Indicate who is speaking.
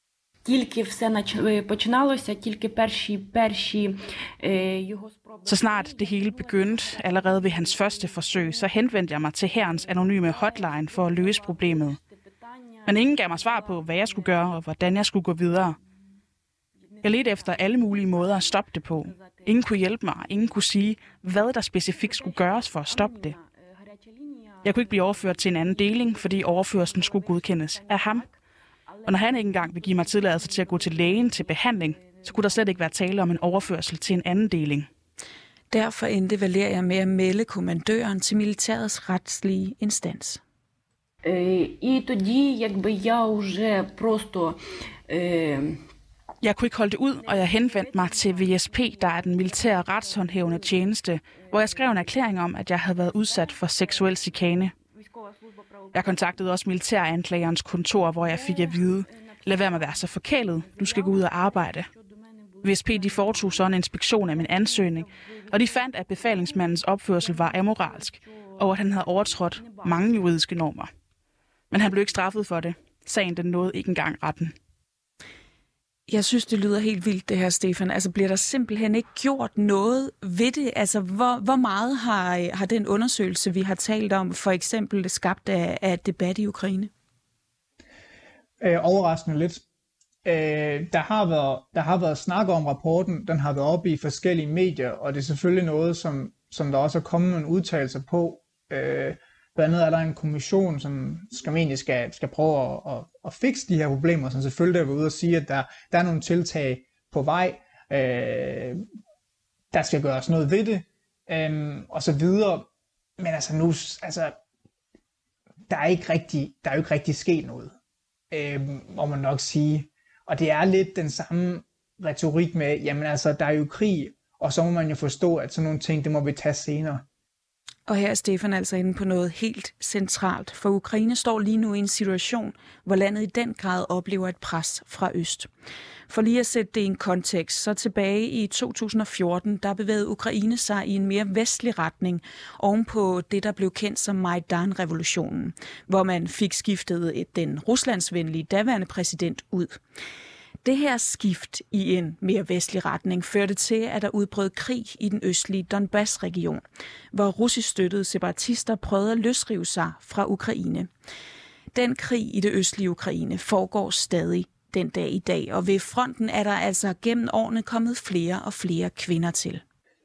Speaker 1: Тільки.
Speaker 2: Så snart det hele begyndte, allerede ved hans første forsøg, så henvendte jeg mig til herrens anonyme hotline for at løse problemet. Men ingen gav mig svar på, hvad jeg skulle gøre og hvordan jeg skulle gå videre. Jeg ledte efter alle mulige måder at stoppe det på. Ingen kunne hjælpe mig, ingen kunne sige, hvad der specifikt skulle gøres for at stoppe det. Jeg kunne ikke blive overført til en anden deling, fordi overførselen skulle godkendes af ham. Og når han ikke engang vil give mig tilladelse til at gå til lægen til behandling, så kunne der slet ikke være tale om en overførsel til en anden deling.
Speaker 3: Derfor endte Valeria med at melde kommandøren til militærets retslige instans.
Speaker 1: Øh, и тоді, якби я уже просто øh,
Speaker 2: jeg kunne ikke holde det ud, og jeg henvendte mig til VSP, der er den militære retshåndhævende tjeneste, hvor jeg skrev en erklæring om, at jeg havde været udsat for seksuel chikane. Jeg kontaktede også militæranklagerens kontor, hvor jeg fik at vide, lad være med at være så forkælet, du skal gå ud og arbejde. VSP de foretog så en inspektion af min ansøgning, og de fandt, at befalingsmandens opførsel var amoralsk, og at han havde overtrådt mange juridiske normer. Men han blev ikke straffet for det. Sagen den nåede ikke engang retten.
Speaker 3: Jeg synes, det lyder helt vildt, det her, Stefan. Altså, bliver der simpelthen ikke gjort noget ved det? Altså, hvor, hvor meget har, har den undersøgelse, vi har talt om, for eksempel skabt af, af debat i Ukraine?
Speaker 4: Øh, overraskende lidt. Øh, der, har været, der har været snak om rapporten, den har været oppe i forskellige medier, og det er selvfølgelig noget, som, som der også er kommet nogle udtalelser på. Øh, Blandt andet er der en kommission, som skal egentlig skal, skal prøve at, at, at fikse de her problemer, som selvfølgelig er ude og sige, at der, der er nogle tiltag på vej, øh, der skal gøres noget ved det, øh, og så videre. Men altså nu, altså, der er ikke rigtig, der er jo ikke rigtig sket noget, øh, må man nok sige. Og det er lidt den samme retorik med, jamen altså, der er jo krig, og så må man jo forstå, at sådan nogle ting, det må vi tage senere.
Speaker 3: Og her er Stefan altså inde på noget helt centralt, for Ukraine står lige nu i en situation, hvor landet i den grad oplever et pres fra øst. For lige at sætte det i en kontekst, så tilbage i 2014, der bevægede Ukraine sig i en mere vestlig retning ovenpå det, der blev kendt som Majdan-revolutionen, hvor man fik skiftet den ruslandsvenlige daværende præsident ud. Det her skift i en mere vestlig retning førte til, at der udbrød krig i den østlige Donbass-region, hvor russisk støttede separatister prøvede at løsrive sig fra Ukraine. Den krig i det østlige Ukraine foregår stadig den dag i dag, og ved fronten er der altså gennem årene kommet flere og flere kvinder til.